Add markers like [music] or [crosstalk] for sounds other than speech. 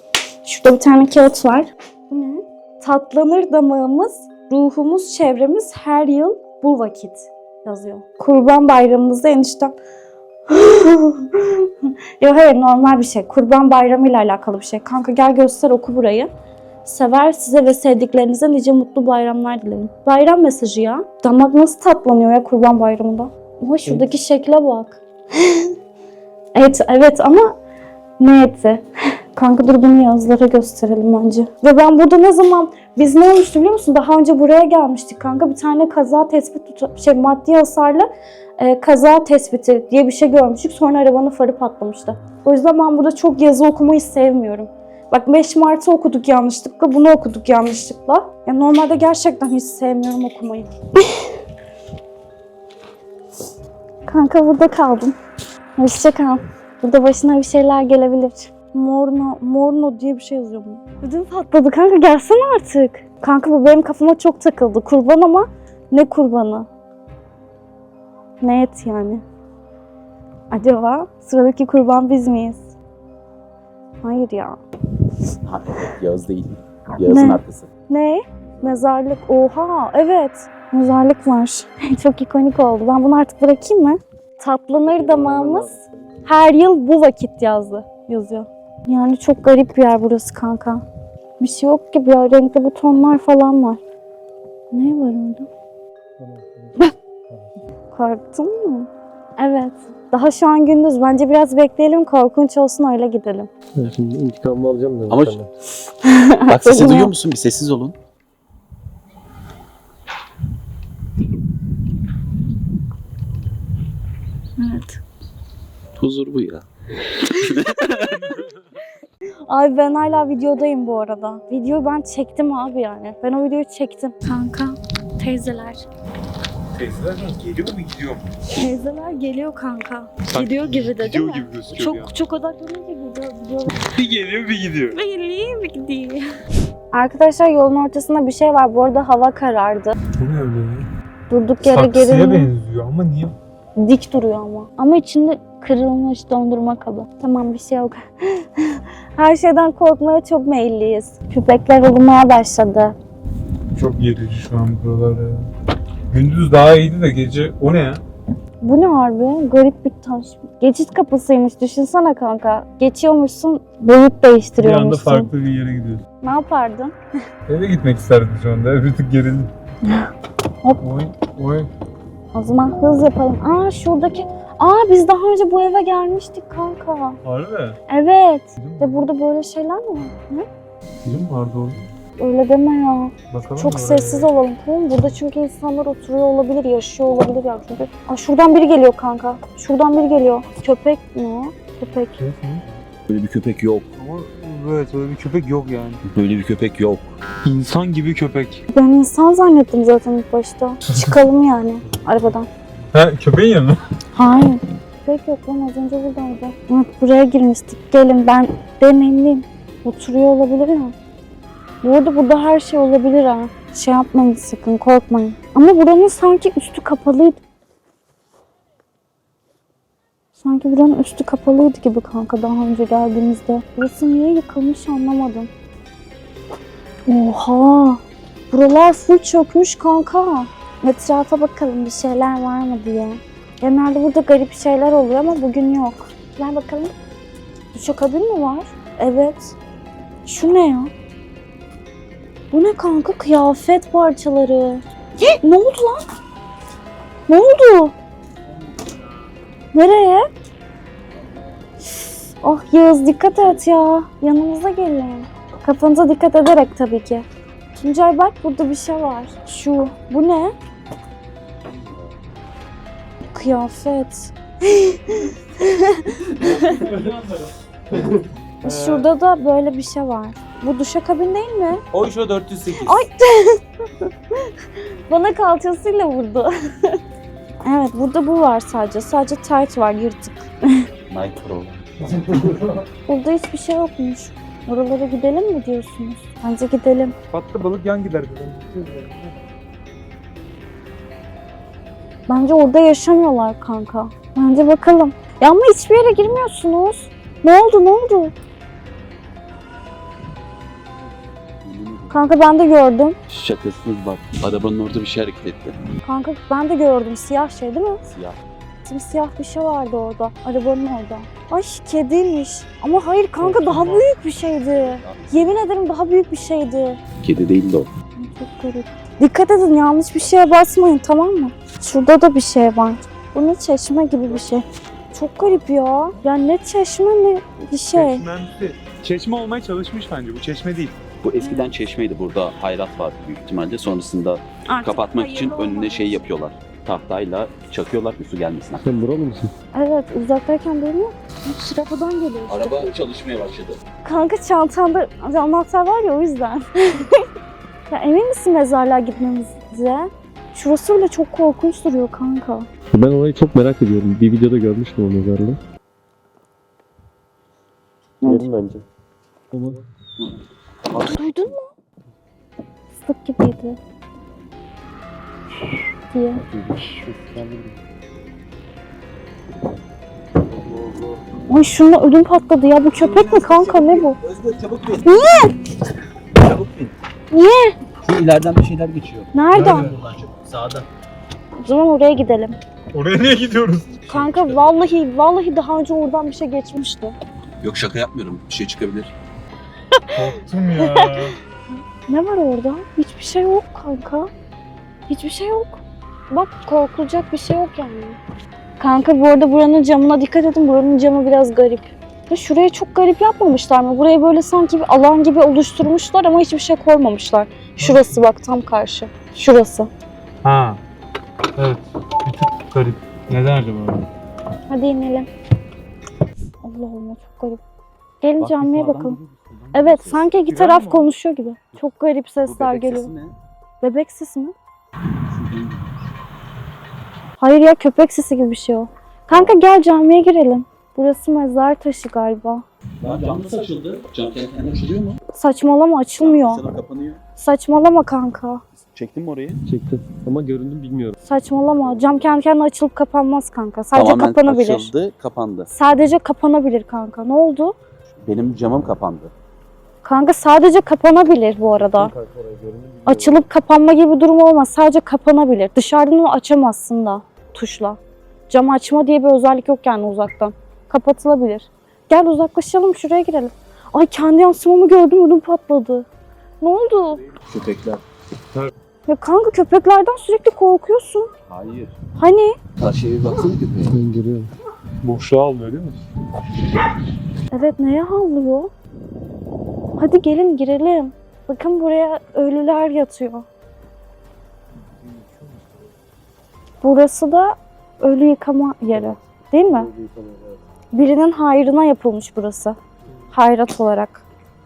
Şurada bir tane kağıt var. Bu ne? Tatlanır damağımız, ruhumuz, çevremiz her yıl bu vakit yazıyor. Kurban bayramımızda enişten Yok hayır normal bir şey. Kurban bayramı ile alakalı bir şey. Kanka gel göster oku burayı. Sever size ve sevdiklerinize nice mutlu bayramlar dilerim. Bayram mesajı ya. Damak nasıl tatlanıyor ya kurban bayramında? Oha şuradaki şekle bak. [laughs] evet evet ama ne eti? Kanka dur bunu yazılara gösterelim bence. Ve ben burada ne zaman biz ne olmuştu biliyor musun? Daha önce buraya gelmiştik kanka. Bir tane kaza tespit şey maddi hasarlı e, kaza tespiti diye bir şey görmüştük. Sonra arabanın farı patlamıştı. O yüzden ben burada çok yazı okumayı sevmiyorum. Bak 5 Mart'ı okuduk yanlışlıkla, bunu okuduk yanlışlıkla. Ya normalde gerçekten hiç sevmiyorum okumayı. Kanka burada kaldım. Hoşça kal. Burada başına bir şeyler gelebilir. Morno, Morno diye bir şey yazıyor bu. Ödüm patladı kanka gelsene artık. Kanka bu benim kafama çok takıldı. Kurban ama ne kurbanı? Ne et yani? Acaba sıradaki kurban biz miyiz? Hayır ya. Yağız değil. Yağız'ın Ne? arkası. Ne? Mezarlık. Oha evet. Mezarlık var. [laughs] Çok ikonik oldu. Ben bunu artık bırakayım mı? Tatlanır damağımız her yıl bu vakit yazdı. Yazıyor. Yani çok garip bir yer burası kanka. Bir şey yok gibi ya. Renkli butonlar falan var. Ne var orada? [laughs] Korktun mu? Evet. Daha şu an gündüz. Bence biraz bekleyelim. Korkunç olsun öyle gidelim. Şimdi intikamımı alacağım da. Ama- senden. Bak [laughs] sesi duyuyor musun? Bir sessiz olun. Evet. Huzur bu ya. Abi ben hala videodayım bu arada. Videoyu ben çektim abi yani. Ben o videoyu çektim. Kanka, teyzeler. Teyzeler geliyor mu gidiyor mu? Teyzeler geliyor kanka. Sanki Gidiyor gibi de değil gidiyor mi? gibi gözüküyor çok bir an. çok odaklanınca gidiyor. gidiyor. Bir geliyor bir gidiyor. Belli mi gidiyor? Arkadaşlar yolun ortasında bir şey var. Bu arada hava karardı. Bu ne öyle ya? Durduk yere Saksıya geri benziyor ama niye? dik duruyor ama. Ama içinde kırılmış dondurma kabı. Tamam bir şey yok. [gasps] Her şeyden korkmaya çok meyilliyiz. Köpekler ulumaya başladı. Çok gerici şu an buralar ya. Gündüz daha iyiydi de gece o ne ya? Bu ne harbi? Garip bir taş. Geçit kapısıymış düşünsene kanka. Geçiyormuşsun, boyut Bir anda değiştiriyormuşsun. farklı bir yere gidiyorsun. Ne yapardın? [laughs] Eve gitmek isterdim şu anda. Bir tık gerildim. Hop. Oy oy. O zaman hız yapalım. Aa şuradaki... Aa biz daha önce bu eve gelmiştik kanka. Harbi. Evet. Film Ve burada böyle şeyler mi var? Ne? Film vardı orada. Öyle deme ya. Bakalım Çok oraya. sessiz olalım tamam mı? Burada çünkü insanlar oturuyor olabilir, yaşıyor olabilir ya. Çünkü... Aa şuradan biri geliyor kanka. Şuradan biri geliyor. Köpek mi o? Köpek. Evet, mi? Böyle bir köpek yok. Ama evet öyle bir köpek yok yani. Böyle bir köpek yok. İnsan gibi köpek. Ben insan zannettim zaten ilk başta. Çıkalım yani arabadan. Ha köpeğin yanına. Hayır. Köpek yok lan az önce buradaydı. Evet buraya girmiştik. Gelin ben deneyimliyim. Oturuyor olabilir mi? Bu arada burada her şey olabilir ha. Şey yapmayın sakın korkmayın. Ama buranın sanki üstü kapalıydı. Sanki buranın üstü kapalıydı gibi kanka daha önce geldiğimizde. Burası niye yıkılmış anlamadım. Oha! Buralar full çökmüş kanka. Etrafa bakalım bir şeyler var mı diye. Genelde burada garip şeyler oluyor ama bugün yok. Gel bakalım. Duşakabin mi var? Evet. Şu ne ya? Bu ne kanka? Kıyafet parçaları. Hih, ne oldu lan? Ne oldu? Nereye? Oh Yağız dikkat et ya. Yanımıza gelin. Kafanıza dikkat ederek tabii ki. Tuncay bak burada bir şey var. Şu. Bu ne? Kıyafet. [laughs] Şurada da böyle bir şey var. Bu duşakabin değil mi? Oyşo 408. Ay! [laughs] Bana kalçasıyla vurdu. [laughs] evet burada bu var sadece. Sadece tight var yırtık. Night Pro. Burada hiçbir şey yokmuş. Oralara gidelim mi diyorsunuz? Bence gidelim. Battı balık yan gider. Bence orada yaşamıyorlar kanka. Bence bakalım. Ya ama hiçbir yere girmiyorsunuz. Ne oldu ne oldu? Kanka ben de gördüm. Şakasız bak. Arabanın orada bir şey hareket etti. Kanka ben de gördüm. Siyah şey değil mi? Siyah. Simsiyah bir şey vardı orada. Arabanın orada. Ay kediymiş. Ama hayır kanka daha büyük bir şeydi. Yemin ederim daha büyük bir şeydi. Kedi değil de o. Çok garip. Dikkat edin yanlış bir şeye basmayın tamam mı? Şurada da bir şey var. Bu ne çeşme gibi bir şey. Çok garip ya. Ya ne çeşme ne bir şey. Çeşmemsi. Çeşme olmaya çalışmış bence. Bu çeşme değil. Bu eskiden çeşmeydi. Burada hayrat vardı büyük ihtimalle. Sonrasında kapatmak için önüne şey yapıyorlar. Tahtayla çakıyorlar ki su gelmesin. Sen buralı mısın? Evet uzaktayken değil mi? Şurafadan geliyor. Araba çalışmaya başladı. Kanka çantanda anahtar var ya o yüzden. [laughs] ya emin misin mezarlığa gitmemize? Şurası bile çok korkunç duruyor kanka. Ben orayı çok merak ediyorum. Bir videoda görmüştüm o mezarlığı. Evet. Gelin bence. Ama Duydun mu? Fıstık gibiydi. diye. Ay şununla ödüm patladı ya. Bu köpek mi kanka ne bu? Özgür çabuk bin. Niye? Çabuk bin. Niye? Şu ileriden bir şeyler geçiyor. Nereden? Nerede? Buradan. Sağda. O zaman oraya gidelim. Oraya niye gidiyoruz? Kanka vallahi vallahi daha önce oradan bir şey geçmişti. Yok şaka yapmıyorum. Bir şey çıkabilir. Korktum ya. Ne var orada? Hiçbir şey yok kanka. Hiçbir şey yok. Bak korkulacak bir şey yok yani. Kanka bu arada buranın camına dikkat edin. Buranın camı biraz garip. Ve şurayı çok garip yapmamışlar mı? Burayı böyle sanki bir alan gibi oluşturmuşlar ama hiçbir şey koymamışlar. Şurası bak tam karşı. Şurası. ha. Evet. Bir tık garip. Neden acaba? Hadi inelim. Allah Allah çok garip. Gelin camiye bakalım. Evet sanki iki taraf mi? konuşuyor gibi. Çok garip sesler bebek geliyor. Bebek sesi mi? Hayır ya köpek sesi gibi bir şey o. Kanka gel camiye girelim. Burası mezar taşı galiba. Lan cam nasıl açıldı? Cam kendi kendine açılıyor mu? Saçmalama açılmıyor. Sana kapanıyor. Saçmalama kanka. Çektin mi orayı? Çektim. Ama göründüm bilmiyorum. Saçmalama. Cam kendi kendine açılıp kapanmaz kanka. Sadece Tamamen kapanabilir. açıldı, kapandı. Sadece kapanabilir kanka. Ne oldu? Benim camım kapandı. Kanka sadece kapanabilir bu arada. Açılıp kapanma gibi bir durum olmaz. Sadece kapanabilir. Dışarıdan onu açamazsın da tuşla. Cam açma diye bir özellik yok yani uzaktan. Kapatılabilir. Gel uzaklaşalım şuraya girelim. Ay kendi yansımamı gördüm ödüm patladı. Ne oldu? Köpekler. Ya kanka köpeklerden sürekli korkuyorsun. Hayır. Hani? Karşıya bir baksana köpeğe. Ben görüyorum. Boşluğa almıyor değil mi? Evet neye havlıyor? Hadi gelin girelim. Bakın buraya ölüler yatıyor. Burası da ölü yıkama yeri. Değil mi? Birinin hayrına yapılmış burası. Hayrat olarak.